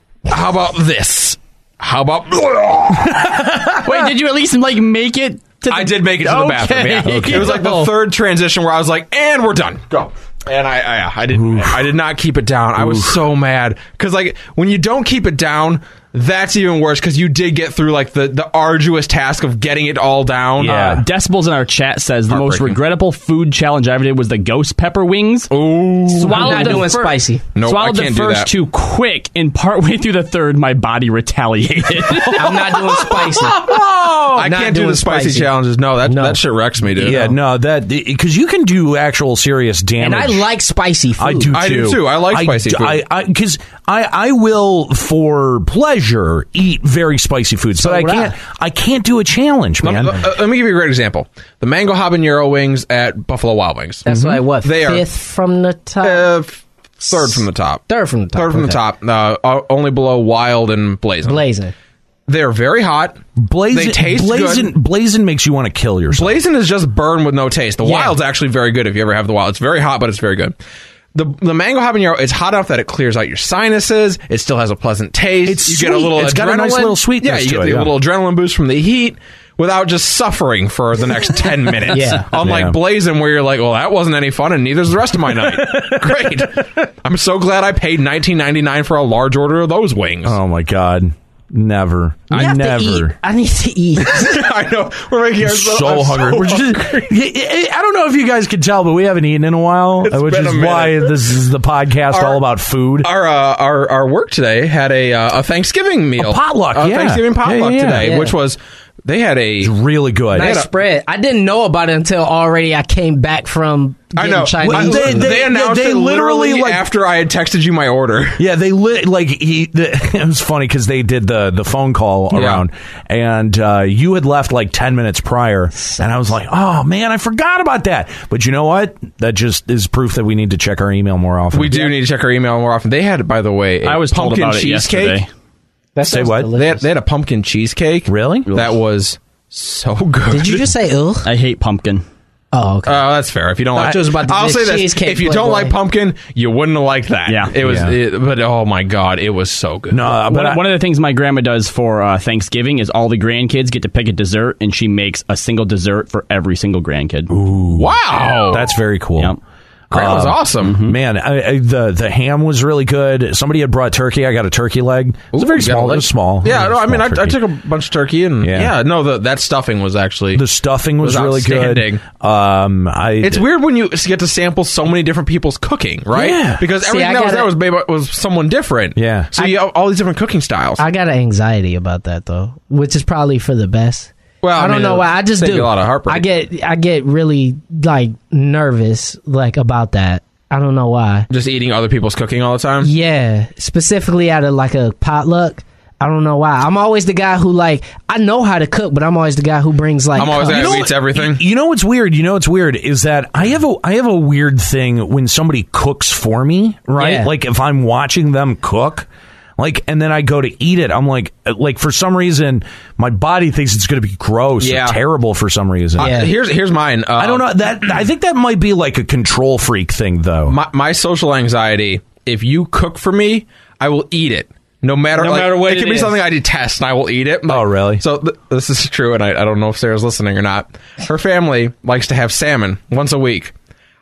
How about this? How about? Wait, did you at least like make it? To the- I did make it to the bathroom. Yeah. Okay. It was like the Oh. third transition where I was like, "And we're done, go." And I, I, I didn't, I did not keep it down. I was so mad because, like, when you don't keep it down, that's even worse because you did get through like the the arduous task of getting it all down. Uh, Decibels in our chat says the most Heartbreaking. regrettable food challenge I ever did was the ghost pepper wings. Ooh, swallowed I'm not the doing fir- spicy. Nope, swallowed I can't the do first that. two quick, and partway through the third, my body retaliated. I'm not doing spicy. I Uh, Not can't do doing the spicy, spicy. challenges. No, that No. that shit wrecks me, dude. Yeah, no, that because you can do actual serious damage. and I like spicy food. I do. Too. I do too. I like spicy food. I because I, I will for pleasure eat very spicy foods, but I would I. can't. I. can't do a challenge, man. Let- uh, let me give you a great example: the mango habanero wings at Buffalo Wild Wings. That's why what Mm-hmm. They are- fifth from the top. Uh, f- third from the top. Third from the top, Third from the okay. top. Uh, o- only below Wild and Blazing. blazing. They're very hot. blazing, they taste blazing, good. blazing makes you want to kill yourself. Blazing is just burn with no taste. The wild's actually very good if you ever have the wild. It's very hot, but it's very good. The, the mango habanero is hot enough that it clears out your sinuses. It still has a pleasant taste. It's you get a sweet. little It's adrenaline. got a nice little sweetness Yeah, you to get it, the yeah. little adrenaline boost from the heat without just suffering for the next ten minutes. Yeah. Unlike Yeah. blazing, where you're like, well, that wasn't any fun, and neither's the rest of my night. Great. I'm so glad I paid 19.99 for a large order of those wings. oh my god, never. I I have never. To eat. I need to eat. I know we're making I'm ourselves so I'm hungry. We're just, I I- I don't know if you guys can tell, but we haven't eaten in a while, which been is a minute. why this is the podcast all about food. our uh, our our work today had a uh, a Thanksgiving meal, A potluck, yeah. Thanksgiving Yeah, potluck yeah, yeah. today, Yeah. which was they had a it's really good. I spread. I didn't know about it until already I came back from I getting know Chinese. I- They- they, food. they- announced they it literally, literally, like- after I had texted you my order. Yeah, they lit like he. The, it was funny because they did the the phone call Yeah. around, and uh, you had left like ten minutes prior, and I was like, "Oh man, I forgot about that." But you know what? That just is proof that we need to check our email more often. We do need to check our email more often. They had, by the way, a I was told pumpkin about it cheesecake. yesterday. that say sounds what? They had, delicious. they had a pumpkin cheesecake. Really? That was so good. Did you just say ugh? I hate pumpkin. Oh, okay. Oh, that's fair. If you don't like, it was about the I'll say this: cheesecake, if you don't Playboy. like pumpkin, you wouldn't have liked that. Yeah. it was. Yeah. It, but oh my god, it was so good. No, uh, but one, I, one of the things my grandma does for uh, Thanksgiving is all the grandkids get to pick a dessert, and she makes a single dessert for every single grandkid. wow, that's very cool. Yep. Mm-hmm. that was awesome. Mm-hmm. Man, I, I, the the ham was really good. Somebody had brought turkey. I got a turkey leg. It was Ooh, very you got small. a It leg- was small. Yeah, It no, was I mean, I, small I turkey. took a bunch of turkey and Yeah. yeah, no, the, that stuffing was actually. the stuffing was, was really good. outstanding. Um, I it's weird when you s- get to sample so many different people's cooking, right? Yeah. Because everything I that was gotta- there was made by- was someone different. Yeah. So you have all these different cooking styles. I got an anxiety about that though, which is probably for the best. Well, I I, don't mean, know why. I just save do you a lot of heartbreak. I get I get really like nervous like about that. I don't know why. Just eating other people's cooking all the time. Yeah, specifically out of like a potluck. I don't know why. I'm always the guy who like I know how to cook, but I'm always the guy who brings like I'm always cups. the guy who know eats what- everything. You know what's weird? You know what's weird is that I have a I have a weird thing when somebody cooks for me, right? Yeah. Like if I'm watching them cook, like and then I go to eat it, I'm like uh, like for some reason my body thinks it's going to be gross Yeah. or terrible for some reason. Yeah. Here's here's mine. Uh, I don't know that I think that might be like a control freak thing though. My, my social anxiety. If you cook for me, I will eat it. No matter No like, matter what it, it can be is. something I detest, and I will eat it. Like, Oh, really? So th- this is true, and I, I don't know if Sarah's listening or not. Her family likes to have salmon once a week.